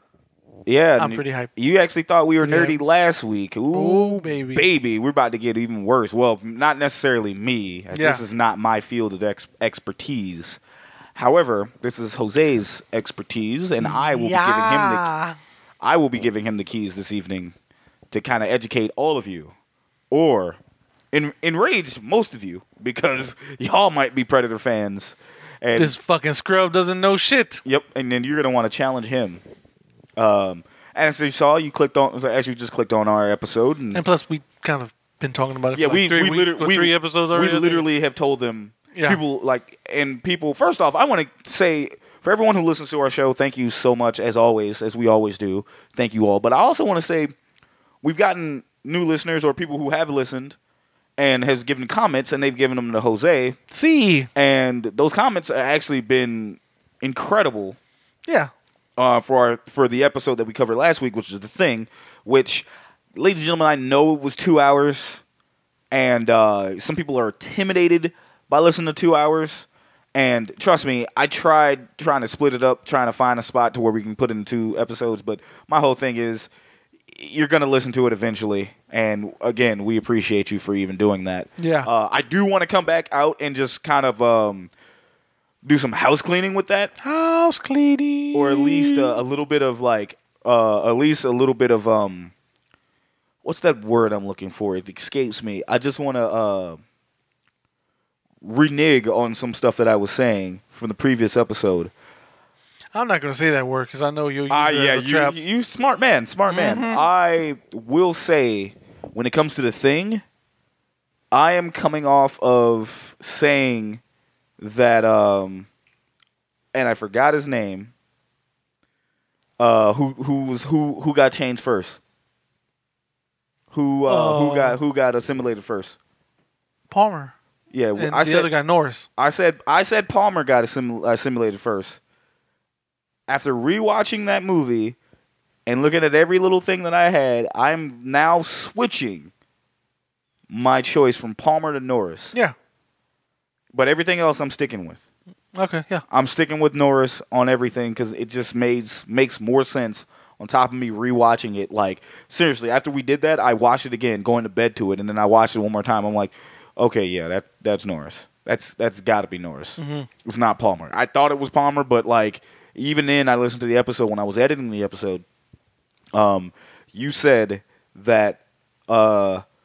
Yeah, I'm and pretty hyped. You actually thought we were Yeah. nerdy last week. Ooh, Ooh, baby. baby, we're about to get even worse. Well, not necessarily me, as Yeah. this is not my field of ex- expertise. However, this is Jose's expertise, and I will be giving him the I will be giving him the keys this evening to kind of educate all of you, or en- enrage most of you because y'all might be Predator fans. And This fucking scrub doesn't know shit. Yep, and then you're gonna want to challenge him. Um, as you saw, you clicked on so as you just clicked on our episode, and, And plus, we kind of been talking about it yeah, for like we three, we, weeks- liter- what, we three episodes already. I We think? literally have told them Yeah. people like and people. First off, I want to say for everyone who listens to our show, thank you so much as always, as we always do. Thank you all, but I also want to say we've gotten new listeners or people who have listened and has given comments, and they've given them to Jose, See. and those comments have actually been incredible Yeah. uh, for our for the episode that we covered last week, which is the thing. Which, ladies and gentlemen, I know it was two hours, and uh, some people are intimidated by listening to two hours. And trust me, I tried trying to split it up, trying to find a spot to where we can put it in two episodes. But my whole thing is, you're gonna listen to it eventually. And again, we appreciate you for even doing that. Yeah. uh, I do want to come back out and just kind of um, do some house cleaning with that House cleaning. or at least uh, a little bit of like uh, at least a little bit of um what's that word I'm looking for? It escapes me. I just want to uh renege on some stuff that I was saying from the previous episode. I'm not gonna say that word because I know you'll use Ah, it yeah, as a trap. you, you smart man, smart Mm-hmm. man. I will say, when it comes to the thing, I am coming off of saying that, um, and I forgot his name. Uh, who who was who who got changed first? Who uh, Oh. who got who got assimilated first? Palmer Yeah, and I the said other guy Norris. I said I said Palmer got assimil- assimilated first. After rewatching that movie and looking at every little thing that I had, I'm now switching my choice from Palmer to Norris. Yeah. But everything else I'm sticking with. Okay. Yeah. I'm sticking with Norris on everything cuz it just makes makes more sense on top of me rewatching it. Like seriously, after we did that, I watched it again, going to bed to it, and then I watched it one more time. I'm like, okay, yeah, that that's Norris. That's that's got to be Norris. It's not Palmer. I thought it was Palmer, but like even then, I listened to the episode when I was editing the episode. Um, you said that uh,